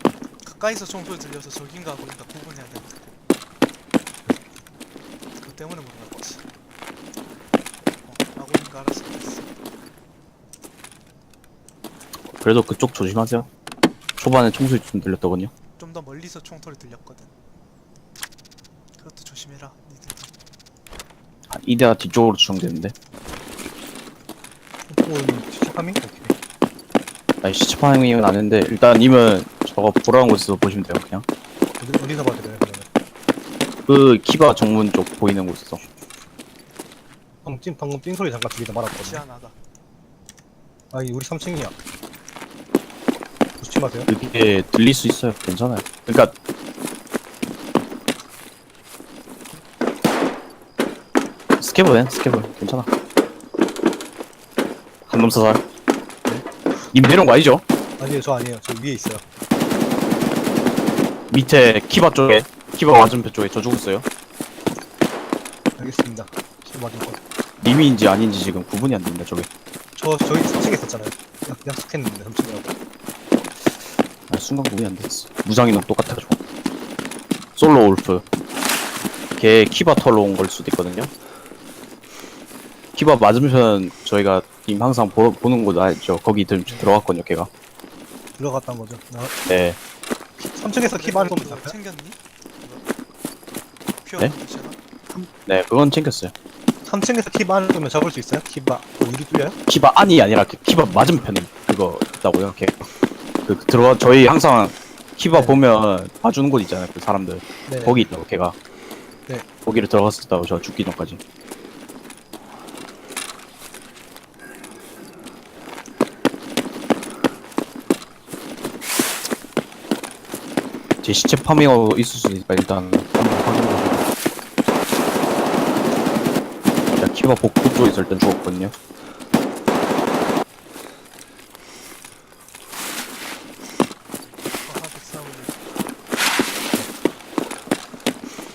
가까이서 총소리 들려서 저긴가 보인가 구분해야 돼. 그거 때문에 물어봤지. 어, 알아서. 그래도 그쪽 조심하세요. 초반에 총소리 좀 들렸더군요. 좀 더 멀리서 총소리 들렸거든. 그것도 조심해라. 니들도. 한 이대가 뒤쪽으로 추정되는데. 오케이 아니, 시치파밍은 아는데, 일단 님은 저거 보라는 곳에서 보시면 돼요, 그냥. 어디, 어디서 봐야 되나요 그러면 그 키바 정문 쪽 보이는 곳에서. 방금 찐 방금 띵 소리 잠깐 들리다 말았거든요 지하 나가. 아이 우리 3층이야 조심하세요 그게 들릴 수 있어요. 괜찮아요. 그러니까 스케브네 스케브 괜찮아 한놈 사살 님 내려온 거 아니죠? 아니에요 저 아니에요 저 위에 있어요 밑에 키바 쪽에 키바 맞은편 쪽에 저 죽었어요. 알겠습니다 저 맞은 거. 님인지 아닌지 지금 구분이 안 됩니다. 저게 저 저희 3층에 있었잖아요 약, 약속했는데 3층이라고 아, 순간 구분이 안 됐어. 무장이랑 똑같아가지고. 솔로 울프. 걔 키바 털러 온 걸 수도 있거든요. 키바 맞으면 저희가 님 항상 보, 보는 곳 알죠? 거기 들, 들어갔거든요, 걔가. 들어갔단 거죠 나 네. 3층에서 키 많이 그거 쏘면 잡혀요? 챙겼니? 네? 네, 그건 챙겼어요. 3층에서 키 많이 쏘면 잡을 수 있어요? 키바 뭐 유리 뚫려요? 키바 안이 아니라 그 키바 맞은편에 그거 있다고요, 걔. 그, 들어가, 저희 항상 키바 네. 보면 봐주는 곳 있잖아요, 그 사람들. 네 거기 있다고, 걔가. 네. 거기를 들어갔었다고, 저 죽기 전까지. 제 시체 파밍하고 있을 수 있으니까 일단 한번 확인해보고. 자, 키바 복부 쪽에 있을 땐 죽었거든요. 과학의 싸움을